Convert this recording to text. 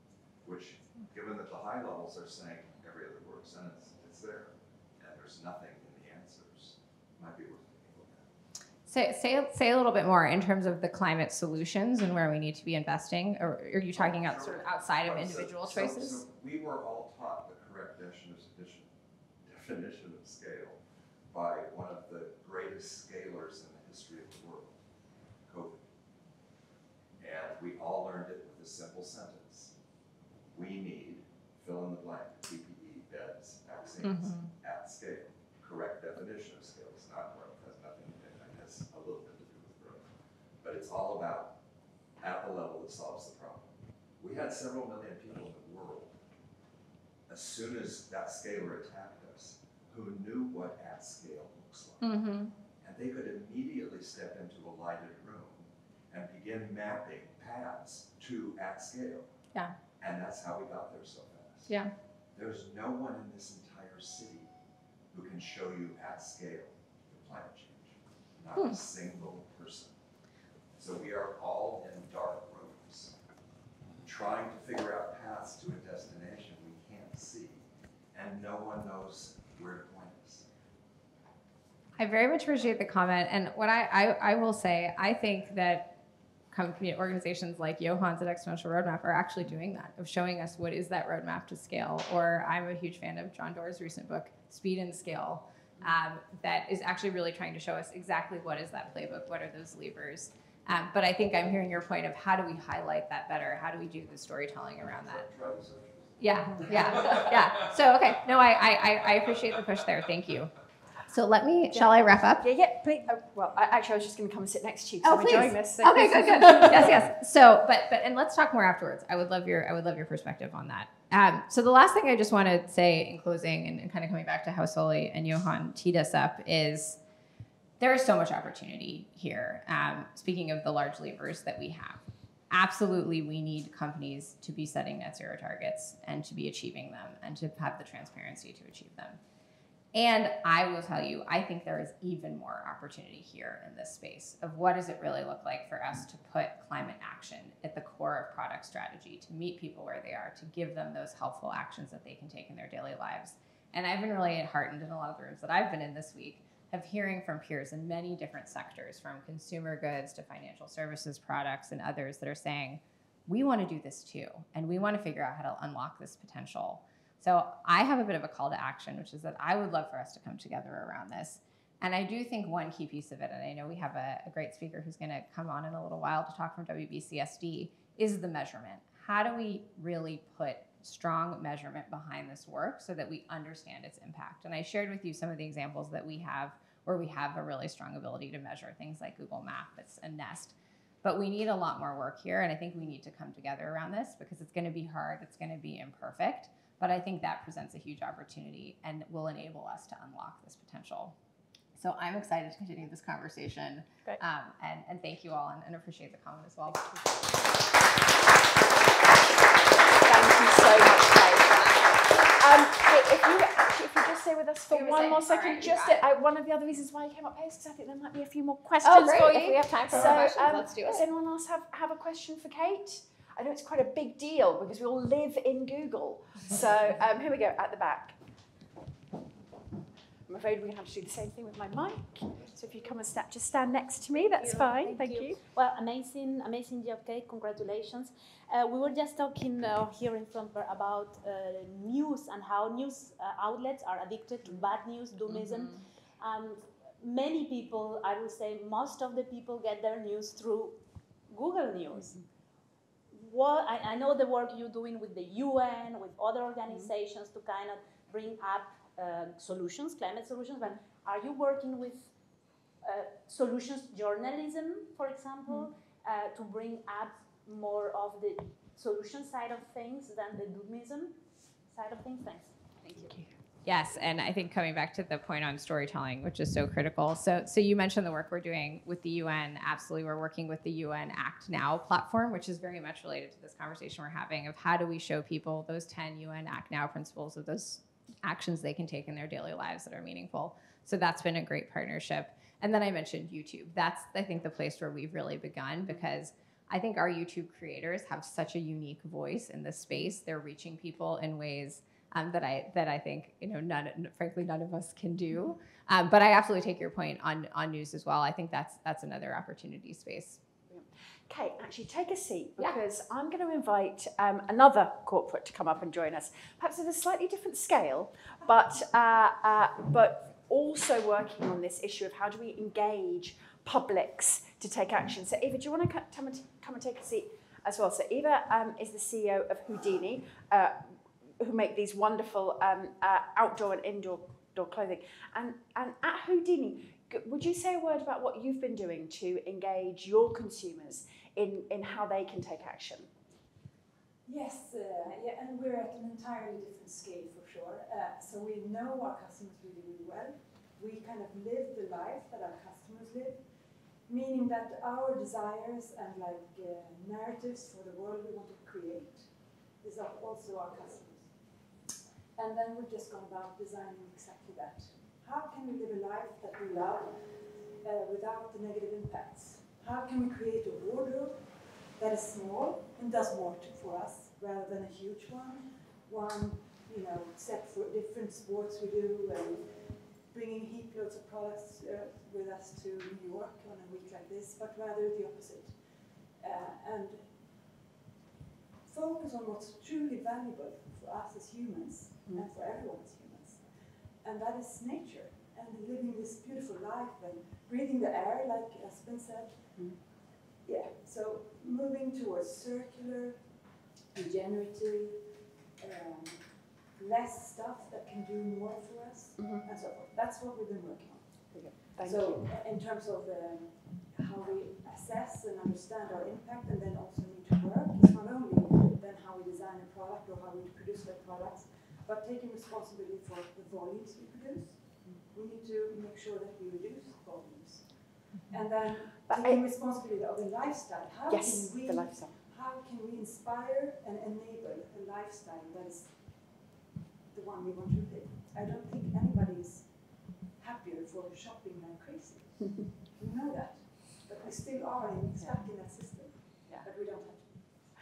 which given that the high levels are saying every other word sentence, it's there. And there's nothing in the answers, might be worth taking a look at. Say, say, say a little bit more in terms of the climate solutions and where we need to be investing, or are you talking out sort of outside of oh, So- individual so- choices? so we were all taught the correct definition, definition of scale by one of the greatest scalers in the history of the world, COVID. We all learned it with a simple sentence. We need, fill in the blank, PPE, beds, vaccines, Mhm. at scale. Correct definition of scale, it's not growth, has nothing, it has a little bit to do with growth. But it's all about at the level that solves the problem. We had several million people in the world, as soon as that scalar attacked us, who knew what at scale looks like. Mm-hmm. And they could immediately step into a lighted room and begin mapping paths to at scale. Yeah. And that's how we got there so fast. Yeah. There's no one in this entire city who can show you at scale the climate change. Not Hmm. a single person. So we are all in dark rooms, trying to figure out paths to a destination we can't see, and no one knows where to point us. I very much appreciate the comment, and what I, I, I will say, I think that company organizations like Johan's at Exponential Roadmap are actually doing that, of showing us what is that roadmap to scale. Or I'm a huge fan of John Doerr's recent book, Speed and Scale, um, that is actually really trying to show us exactly what is that playbook, what are those levers. Um, but I think I'm hearing your point of how do we highlight that better? How do we do the storytelling around that? Yeah, yeah, yeah. So okay, no, I, I, I appreciate the push there. Thank you. So let me, shall I wrap up? Yeah, yeah, please. Oh, well, I, actually, I was just going to come and sit next to you. Oh, I'm please. enjoying this. so- Okay, good, good. yes, yes. So, but but and let's talk more afterwards. I would love your I would love your perspective on that. Um, so the last thing I just want to say in closing, and, and kind of coming back to how Soli and Johan teed us up, is there is so much opportunity here. Um, speaking of the large levers that we have, absolutely we need companies to be setting net zero targets and to be achieving them and to have the transparency to achieve them. And I will tell you, I think there is even more opportunity here in this space of what does it really look like for us to put climate action at the core of product strategy, to meet people where they are, to give them those helpful actions that they can take in their daily lives. And I've been really heartened in a lot of the rooms that I've been in this week of hearing from peers in many different sectors, from consumer goods to financial services products and others that are saying, we want to do this too, and we want to figure out how to unlock this potential. So I have a bit of a call to action, which is that I would love for us to come together around this. And I do think one key piece of it, and I know we have a, a great speaker who's going to come on in a little while to talk from WBCSD, is the measurement. How do we really put strong measurement behind this work so that we understand its impact? And I shared with you some of the examples that we have where we have a really strong ability to measure things like Google Maps and Nest. But we need a lot more work here, and I think we need to come together around this because it's going to be hard, it's going to be imperfect. But I think that presents a huge opportunity and will enable us to unlock this potential. So I'm excited to continue this conversation. Um, and, and thank you all and, and appreciate the comment as well. Thank you so much, Kate. Um, Kate, if you actually, if you just stay with us for one saying- more second, right, just got it. I, one of the other reasons why I came up here is because I think there might be a few more questions Oh, great. for If we have time for so, more questions, um, let's do it. Does anyone else have, have a question for Kate? I know it's quite a big deal because we all live in Google. So um, here we go at the back. I'm afraid we're going to have to do the same thing with my mic. So if you come and sta- just stand next to me, that's fine. Thank, you. Well, amazing, amazing job, Kate. Congratulations. Uh, we were just talking uh, here in Frontper about uh, news and how news uh, outlets are addicted to bad news, doomism. Um, many people, I would say, most of the people get their news through Google News. What I, I know the work you're doing with the UN, with other organizations to kind of bring up um, solutions, climate solutions. But are you working with uh, solutions journalism, for example, uh, to bring up more of the solution side of things than the doomism side of things? Thanks. Thank you. Yes, and I think coming back to the point on storytelling, which is so critical. So, so you mentioned the work we're doing with the UN. Absolutely, we're working with the UN Act Now platform, which is very much related to this conversation we're having of how do we show people those 10 UN Act Now principles of those actions they can take in their daily lives that are meaningful. So that's been a great partnership. And then I mentioned YouTube. That's I think the place where we've really begun because I think our YouTube creators have such a unique voice in this space. They're reaching people in ways um, that I that I think you know none frankly none of us can do. Um, but I absolutely take your point on on news as well. I think that's that's another opportunity space. Kate, actually take a seat Yeah. because I'm going to invite um, another corporate to come up and join us, perhaps at a slightly different scale, but uh, uh, but also working on this issue of how do we engage publics to take action. So Eva, do you want to come and, come and take a seat as well? So Eva um, is the CEO of Houdini, uh, who make these wonderful um, uh, outdoor and indoor door clothing. And, and at Houdini, would you say a word about what you've been doing to engage your consumers in, in how they can take action? Yes, uh, yeah, and we're at an entirely different scale for sure. Uh, so we know our customers really, really well. We kind of live the life that our customers live, meaning that our desires and like uh, narratives for the world we want to create is also our customers. And then we've just gone about designing exactly that. How can we live a life that we love uh, without the negative impacts? How can we create a wardrobe that is small and does more for us rather than a huge one. One, you know, set for different sports we do and bringing heap loads of products uh, with us to New York on a week like this, but rather the opposite. Uh, and focus on what's truly valuable for us as humans and for everyone as humans. And that is nature and living this beautiful life and breathing the air, like Espen said. Yeah, so moving towards circular, regenerative, um, less stuff that can do more for us, Mhm. and so forth. That's what we've been working on. Thank so, you. uh, in terms of um, how we assess and understand our impact, and then also need to work, it's not only then how we design a product or how we produce the products, but taking responsibility for the volumes we produce. We need to make sure that we reduce volumes. And then But taking I- responsibility of the lifestyle. How Yes, can we the lifestyle. how can we inspire and enable a lifestyle that is the one we want to live? I don't think anybody is happier for shopping than crazy. we know that, but we still are in, stuck in that system. Yeah. We don't.